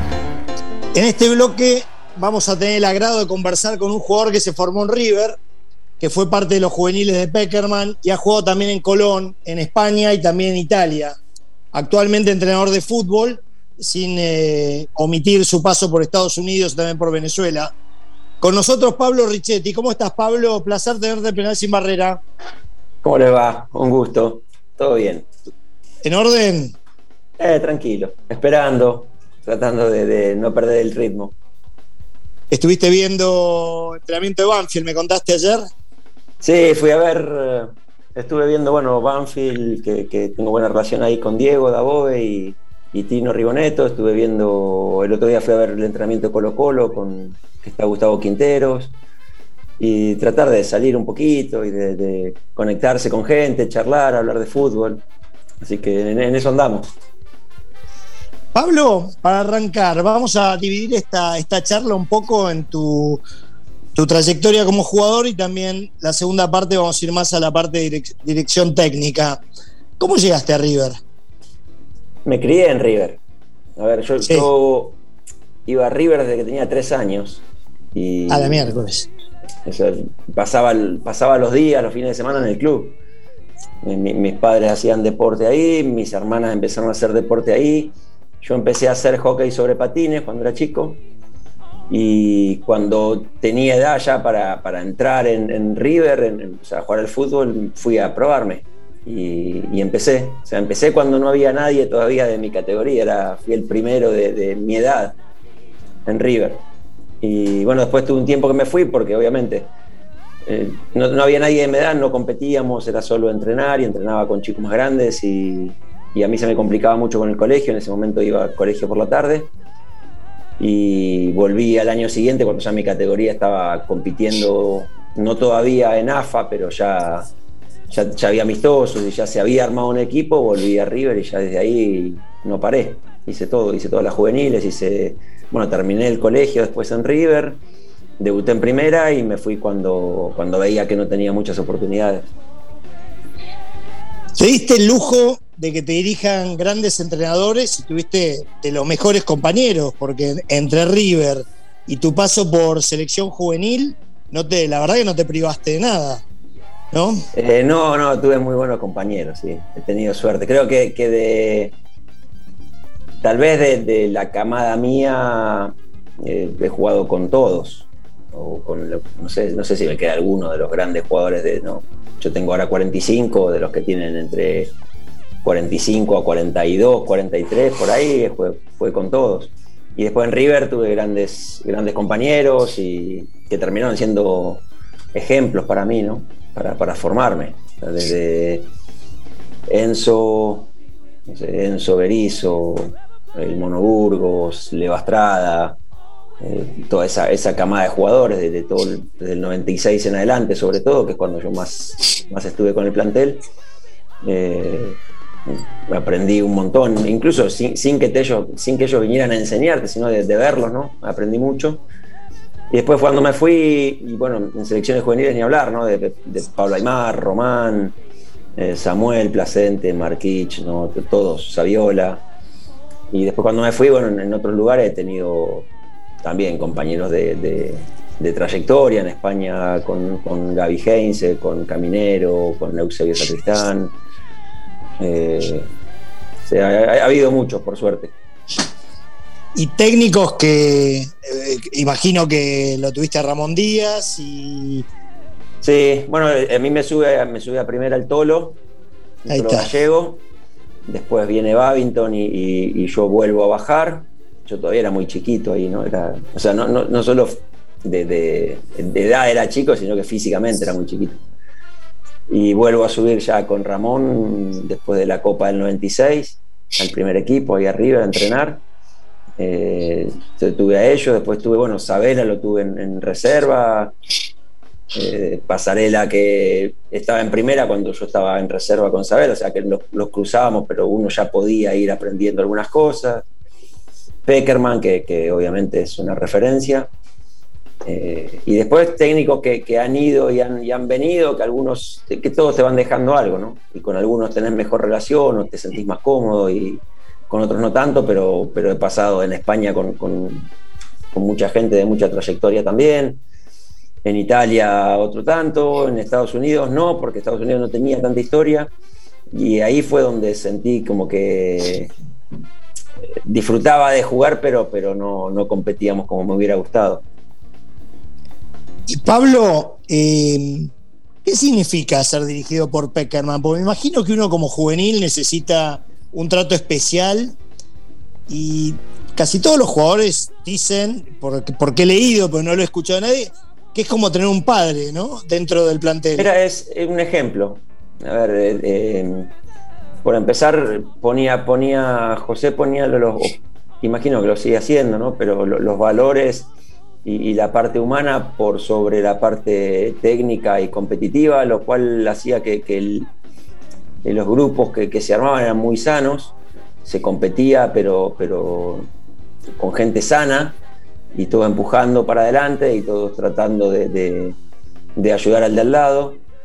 En este bloque vamos a tener el agrado de conversar con un jugador que se formó en River, que fue parte de los juveniles de Peckerman y ha jugado también en Colón, en España y también en Italia. Actualmente entrenador de fútbol, sin eh, omitir su paso por Estados Unidos y también por Venezuela. Con nosotros Pablo Richetti. ¿Cómo estás, Pablo? Placer tenerte penal sin barrera. ¿Cómo le va? Un gusto. Todo bien. ¿En orden? Eh, tranquilo. Esperando. Tratando de, no perder el ritmo. ¿Estuviste viendo entrenamiento de Banfield? ¿Me contaste ayer? Sí, fui a ver. Eh, estuve viendo, bueno, Banfield, que, tengo buena relación ahí con Diego Dabove y, y Tino Rigoneto. Estuve viendo. El otro día fui a ver el entrenamiento de Colo-Colo con, que está Gustavo Quinteros, y tratar de salir un poquito y de, conectarse con gente, charlar, hablar de fútbol. Así que en, eso andamos. Pablo, para arrancar, vamos a dividir esta, esta charla un poco en tu, tu trayectoria como jugador y también la segunda parte vamos a ir más a la parte de dirección técnica. ¿Cómo llegaste a River? Me crié en River. A ver, yo, yo iba a River desde que tenía tres años a la miércoles. pasaba, pasaba los días, los fines de semana en el club. mis padres hacían deporte ahí, mis hermanas empezaron a hacer deporte ahí. Yo empecé a hacer hockey sobre patines cuando era chico. Y cuando tenía edad ya para, entrar en, River, en, jugar al fútbol, fui a probarme. Y, empecé. O sea, empecé cuando no había nadie todavía de mi categoría. Era, fui el primero de, mi edad en River. Y bueno, después tuve un tiempo que me fui porque obviamente eh, no, había nadie de mi edad, no competíamos, era solo entrenar y entrenaba con chicos más grandes y, a mí se me complicaba mucho con el colegio, en ese momento iba al colegio por la tarde y volví al año siguiente cuando ya mi categoría estaba compitiendo, no todavía en AFA, pero ya, ya, ya había amistosos y ya se había armado un equipo, volví a River y ya desde ahí no paré, hice todo, hice todas las juveniles, hice bueno, terminé el colegio después en River, debuté en primera y me fui cuando, cuando veía que no tenía muchas oportunidades. Te diste el lujo de que te dirijan grandes entrenadores y tuviste de los mejores compañeros, porque entre River y tu paso por selección juvenil, no te, la verdad que no te privaste de nada. ¿No? Eh, no, no, tuve muy buenos compañeros, sí, he tenido suerte. Creo que, que de, Tal vez de, la camada mía eh, he jugado con todos. O con, no, sé, no sé si me queda alguno de los grandes jugadores de. No, yo tengo ahora 45, de los que tienen entre 45 a 42, 43, por ahí, fue, con todos. Y después en River tuve grandes, grandes compañeros y que terminaron siendo ejemplos para mí, ¿no? Para, para formarme. Desde Enzo, no sé, Enzo Berizo, el Monoburgos, Levastrada, eh, toda esa, esa, camada de jugadores desde, todo el, desde el 96 en adelante, sobre todo, que es cuando yo más, más estuve con el plantel. Eh, aprendí un montón, incluso sin, que ellos, sin que ellos vinieran a enseñarte, sino de, verlos, ¿no? Aprendí mucho. Y después cuando me fui, y bueno, en selecciones juveniles ni hablar, ¿no? De, Pablo Aymar, Román, eh, Samuel, Placente, Marquich, ¿no? Todos, Saviola. Y después cuando me fui, bueno, en, otros lugares he tenido también compañeros de, trayectoria, en España con, Gaby Heinze, con Caminero, con Eusebio Sacristán. Eh, ha, habido muchos, por suerte. Y técnicos que eh, imagino que lo tuviste a Ramón Díaz y. Sí, bueno, a mí me sube, me sube a primera el Tolo, el Tolo Gallego después viene Babington y, yo vuelvo a bajar. Yo todavía era muy chiquito ahí, ¿no? Era, o sea, no, solo de, edad era chico, sino que físicamente era muy chiquito. Y vuelvo a subir ya con Ramón después de la Copa del 96, al primer equipo ahí arriba a entrenar. Eh, tuve a ellos, después tuve, bueno, Sabela lo tuve en reserva, eh, pasarela que estaba en primera cuando yo estaba en reserva con Sabel, o sea que los, cruzábamos, pero uno ya podía ir aprendiendo algunas cosas. Peckerman, que, obviamente es una referencia. Eh, y después técnicos que, han ido y han, y han, venido, que algunos, que todos te van dejando algo, ¿no? Y con algunos tenés mejor relación o te sentís más cómodo y con otros no tanto, pero, pero he pasado en España con, con, mucha gente de mucha trayectoria también. En Italia otro tanto, en Estados Unidos no, porque Estados Unidos no tenía tanta historia. Y ahí fue donde sentí como que disfrutaba de jugar, pero, pero no, no competíamos como me hubiera gustado. Y Pablo, eh, ¿qué significa ser dirigido por Peckerman? Porque me imagino que uno como juvenil necesita un trato especial y casi todos los jugadores dicen, porque, porque he leído, pero no lo he escuchado a nadie, que es como tener un padre, ¿no? Dentro del plantel. Era es un ejemplo. A ver, eh, eh, por empezar, ponía, ponía, José ponía los, imagino que lo sigue haciendo, ¿no? Pero los, valores y, la parte humana por sobre la parte técnica y competitiva, lo cual hacía que, los grupos que, se armaban eran muy sanos, se competía, pero, pero con gente sana y todo empujando para adelante y todos tratando de, de ayudar al de al lado.